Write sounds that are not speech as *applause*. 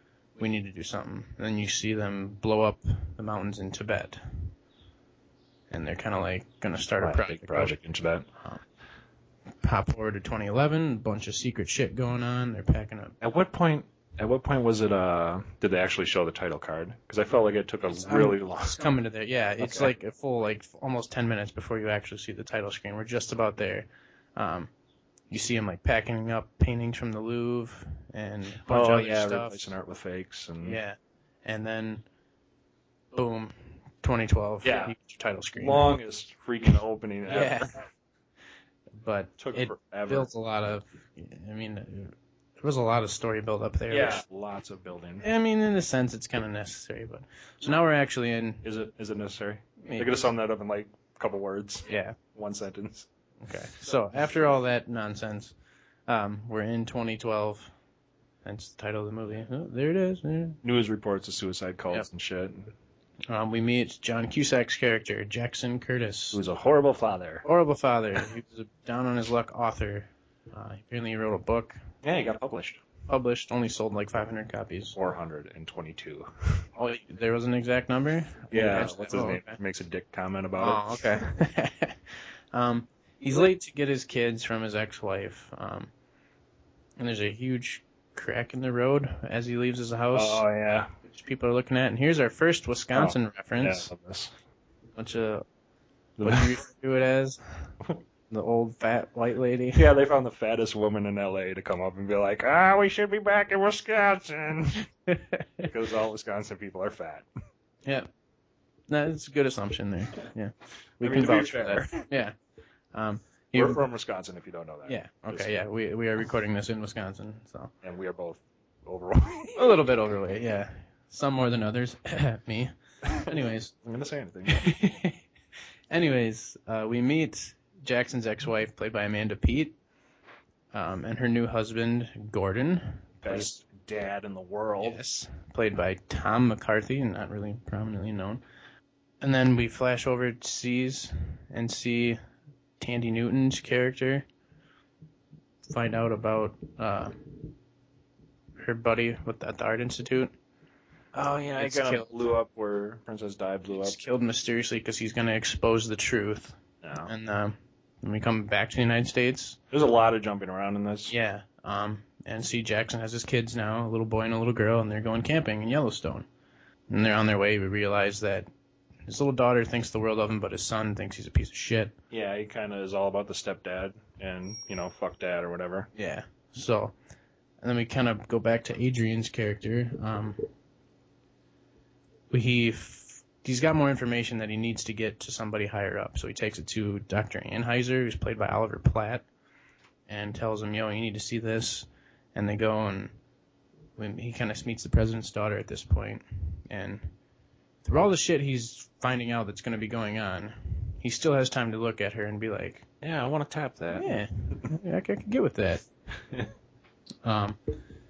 We need to do something." And then you see them blow up the mountains in Tibet, and they're kind of like gonna start a Right, project. big project into that. Pop forward to 2011, bunch of secret shit going on. They're packing up. At what point? At what point was it? Uh, did they actually show the title card? Because I felt like it took a on- really long. It's coming to there. Yeah, it's Okay. like a full like f- almost ten minutes before you actually see the title screen. We're just about there. Um, you see him like packing up paintings from the Louvre and a bunch Oh of other yeah, stuff. replacing art with fakes and Yeah, and then boom, 2012. Yeah. you get your title screen. longest freaking opening ever. yeah, *laughs* but *laughs* Took it forever. built a lot of. I mean, uh, there was a lot of story build up there. yeah, lots of building. which- I mean, in a sense, it's kind of necessary, but so now we're actually in. Is it? Is it necessary? maybe- They're gonna sum that up in like a couple words, yeah. one sentence. Okay. So after all that nonsense, um, we're in 2012. That's the title of the movie. Oh, there it is. there it is. News reports of suicide calls Yep. and shit. Um, we meet John Cusack's character, Jackson Curtis. Who's a horrible father? Horrible father. He was a down on his luck author. Uh, apparently, he wrote a book, Yeah, he got published. published, only sold like 500 copies. Four hundred and twenty-two. *laughs* Oh, there was an exact number? Yeah, That's- what's his oh, name? okay. Makes a dick comment about Oh, it. okay. *laughs* um, he's late to get his kids from his ex-wife, um, and there's a huge crack in the road as he leaves his house, Oh yeah. which people are looking at. And here's our first Wisconsin Oh, yeah *laughs* reference, I love this. which uh, *laughs* what do you refer to it as? The old fat white lady. *laughs* yeah, they found the fattest woman in LA to come up and be like, ah, we should be back in *laughs* Wisconsin. because all Wisconsin people are fat. That's a good assumption there. Yeah, we I mean, can to be vouch for fair, that. *laughs* Yeah. Um, he- We're from Wisconsin, if you don't know that. yeah. Just- Okay. Yeah. We we are recording this in Wisconsin, so. And we are both *laughs* overweight. A little bit overweight, yeah. Some more than others. *laughs* Me. Anyways. *laughs* I'm going to say anything. Anyways, uh, we meet Jackson's ex-wife, played by Amanda Pete, um, and her new husband, Gordon. Best dad in the world. Yes. Played by Tom McCarthy, and not really prominently known. And then we flash over to C's and see Tandy Newton's character. Find out about uh, her buddy with, at the Art Institute. Oh yeah, it it's kind killed. of blew up where Princess Di blew up. It's killed mysteriously because he's gonna expose the truth, No. and uh, when we come back to the United States, There's a lot of jumping around in this. yeah, um, and see Jackson has his kids now, a little boy and a little girl, and they're going camping in Yellowstone, and they're on their way. We realize that his little daughter thinks the world of him, but his son thinks he's a piece of shit. Yeah, he kind of is all about the stepdad and, you know, fuck dad or whatever. Yeah. So, and then we kind of go back to Adrian's character. Um, we- he f- he's got more information that he needs to get to somebody higher up, so he takes it to Dr. Anheuser, who's played by Oliver Platt, and tells him, "Yo, you need to see this." And they go and when he kind of meets the president's daughter at this point, and through all the shit he's finding out that's going to be going on, he still has time to look at her and be like, Yeah, I want to tap that. yeah, I, I could get with that. *laughs* um,